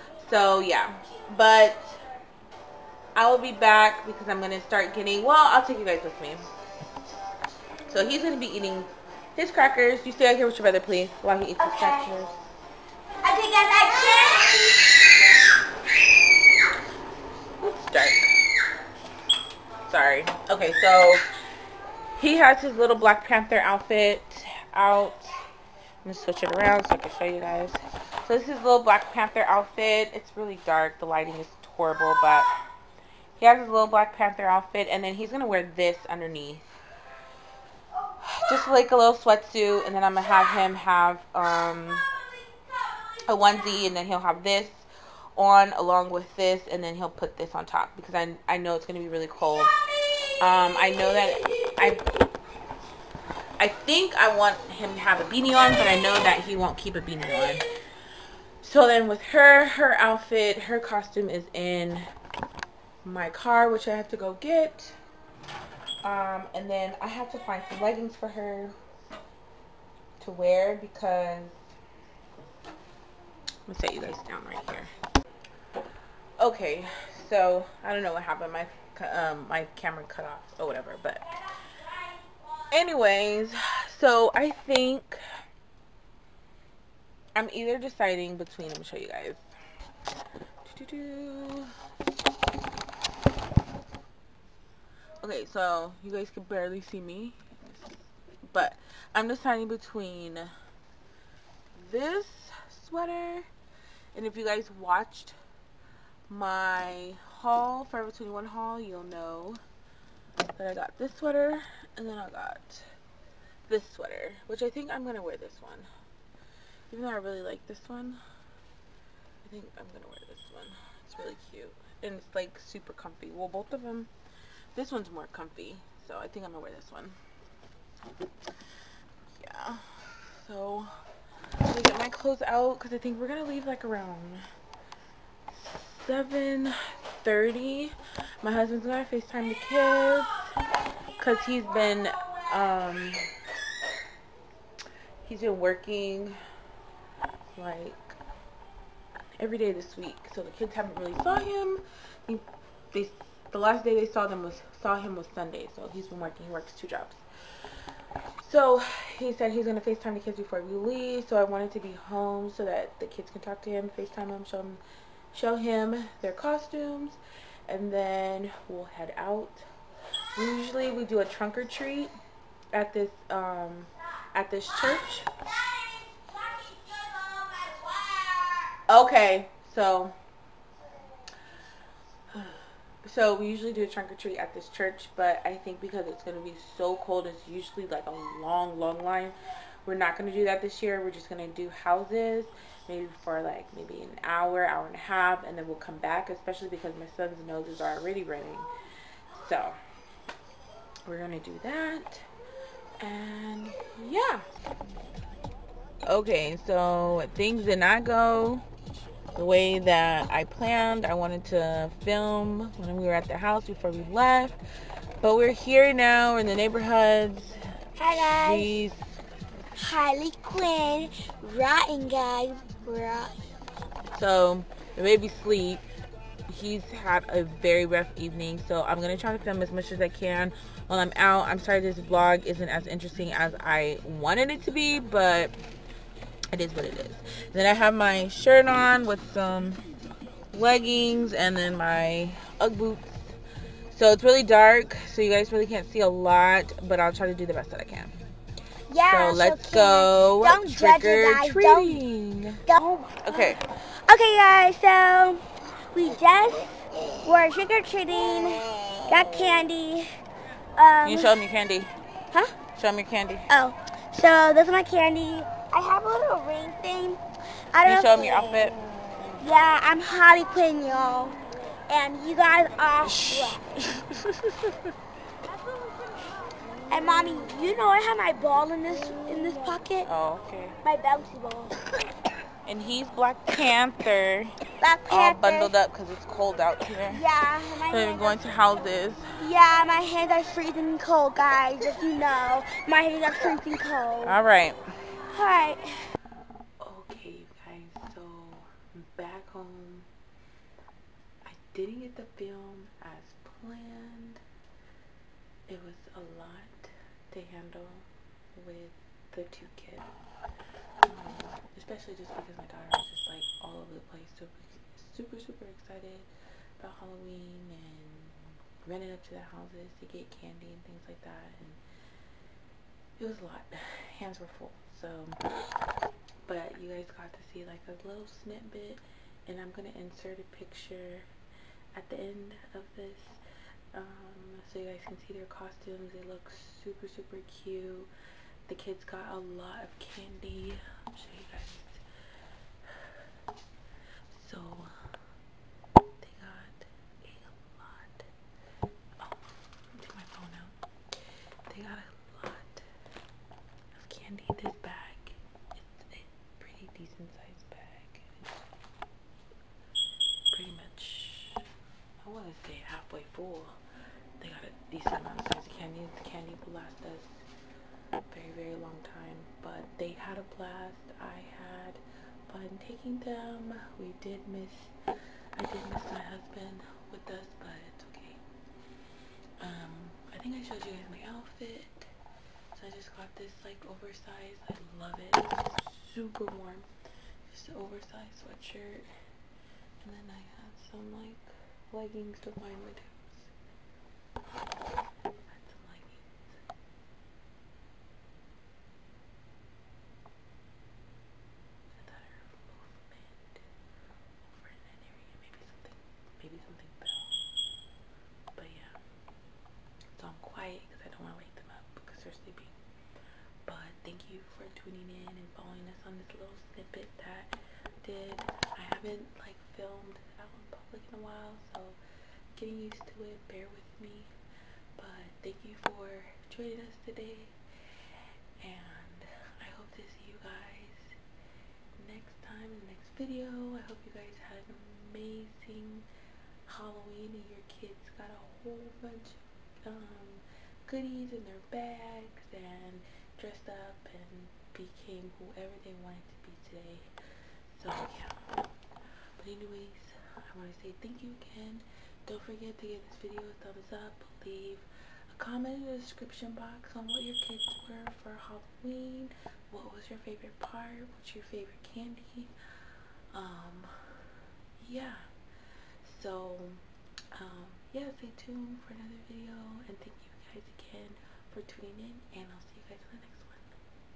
So yeah, but I will be back because I'm gonna start getting. Well, I'll take you guys with me. So he's gonna be eating his crackers. You stay out here with your brother, please, while he eats his Okay. crackers. I think I It's dark. Sorry. Okay, so he has his little Black Panther outfit out. I'm gonna switch it around so I can show you guys. So this is his little Black Panther outfit. It's really dark. The lighting is horrible, but he has his little Black Panther outfit, and then he's gonna wear this underneath. Just like a little sweatsuit, and then I'm gonna have him have um, a onesie, and then he'll have this on along with this and then he'll put this on top because I, I know it's to be really cold. Um, I know that I I think I want him to have a beanie on but I know that he won't keep a beanie on. So then with her, her outfit, her costume is in my car which I have to go get. Um, and then I have to find some leggings for her to wear because I'm gonna set you guys down right here. Okay, so I don't know what happened. My um my camera cut off or whatever, but anyways, so I think I'm either deciding between. Let me show you guys. Doo-doo-doo. Okay, so you guys can barely see me, but I'm deciding between this sweater and if you guys watched my haul forever 21 haul you'll know that I got this sweater and then I got this sweater which I think I'm gonna wear this one. Even though I really like this one I think I'm gonna wear this one. It's really cute and it's like super comfy. Well both of them this one's more comfy so I think I'm gonna wear this one yeah so I'm gonna get my clothes out because I think we're gonna leave like around 7:30. My husband's gonna FaceTime the kids because he's been um he's been working like every day this week, so the kids haven't really saw him. He, they the last day they saw them was saw him was Sunday, so he's been working. He works two jobs. So he said he's gonna FaceTime the kids before we leave. So I wanted to be home so that the kids can talk to him, FaceTime him, show him, show him their costumes, and then we'll head out. Usually we do a trunk or treat at this um at this church. Okay, so so we usually do a trunk or treat at this church, but I think because it's gonna be so cold, it's usually like a long, long line. We're not gonna do that this year. We're just gonna do houses, maybe for like maybe an hour, hour and a half, and then we'll come back. Especially because my son's noses are already running, so we're gonna do that. And yeah. Okay, so things did not go the way that I planned. I wanted to film when we were at the house before we left. But we're here now. We're in the neighborhoods. Hi guys. She's Harley Quinn. Rotten guys. Rotten. so the baby sleep. He's had a very rough evening, so I'm gonna try to film as much as I can while I'm out. I'm sorry this vlog isn't as interesting as I wanted it to be, but it is what it is. Then I have my shirt on with some leggings and then my Ugg boots. So it's really dark, so you guys really can't see a lot, but I'll try to do the best that I can. Yeah. So let's can. go Don't trick judge it, or treating. Don't. Okay. Okay, guys. So we just were trick or treating. Got candy. Um. You show them your candy. Huh? Show them your candy. Oh. So this is my candy. I have a little ring thing. I don't You show them your outfit. Yeah, I'm Harley Quinn, y'all. And you guys are Shh. And mommy, you know I have my ball in this in this pocket? oh, okay. My bouncy ball. And he's Black Panther. Black Panther. All bundled up because it's cold out here. Yeah. We're going to houses. Yeah, my hands are freezing cold, guys. If you know, my hands are freezing cold. All right. All right. Okay, you guys. So I'm back home. I didn't get the film as planned. It was a lot to handle with the two kids. Um, especially just because my daughter was just like all over the place. So super, super excited about Halloween and running up to the houses to get candy and things like that. And it was a lot. Hands were full. So, but you guys got to see like a little snippet and I'm going to insert a picture at the end of this um, so you guys can see their costumes. They look super, super cute. The kids got a lot of candy. I'll show you guys. So, they got a lot. Oh, take my phone out. They got a lot of candy. This bag, it's a pretty decent sized bag. It's pretty much, I want to say halfway full. They got a decent amount of size candy. The candy will last us very, very long time. But they had a blast. I had fun taking them. We did miss, I did miss my husband with us, but it's okay. Um, I think I showed you guys my outfit. So I just got this like oversized. I love it. It's super warm. Just an oversized sweatshirt. And then I had some like leggings to find with toes. tuning in and following us on this little snippet that did. I haven't like filmed out in public in a while, so getting used to it, bear with me. But thank you for joining us today. And I hope to see you guys next time in the next video. I hope you guys had an amazing Halloween and your kids got a whole bunch of um, goodies in their bags and dressed up and became whoever they wanted to be today. So yeah. But anyways, I want to say thank you again. Don't forget to give this video a thumbs up. Leave a comment in the description box on what your kids were for Halloween. What was your favorite part? What's your favorite candy? Um, yeah. So, um, yeah, stay tuned for another video. And thank you guys again for tuning in. And I'll see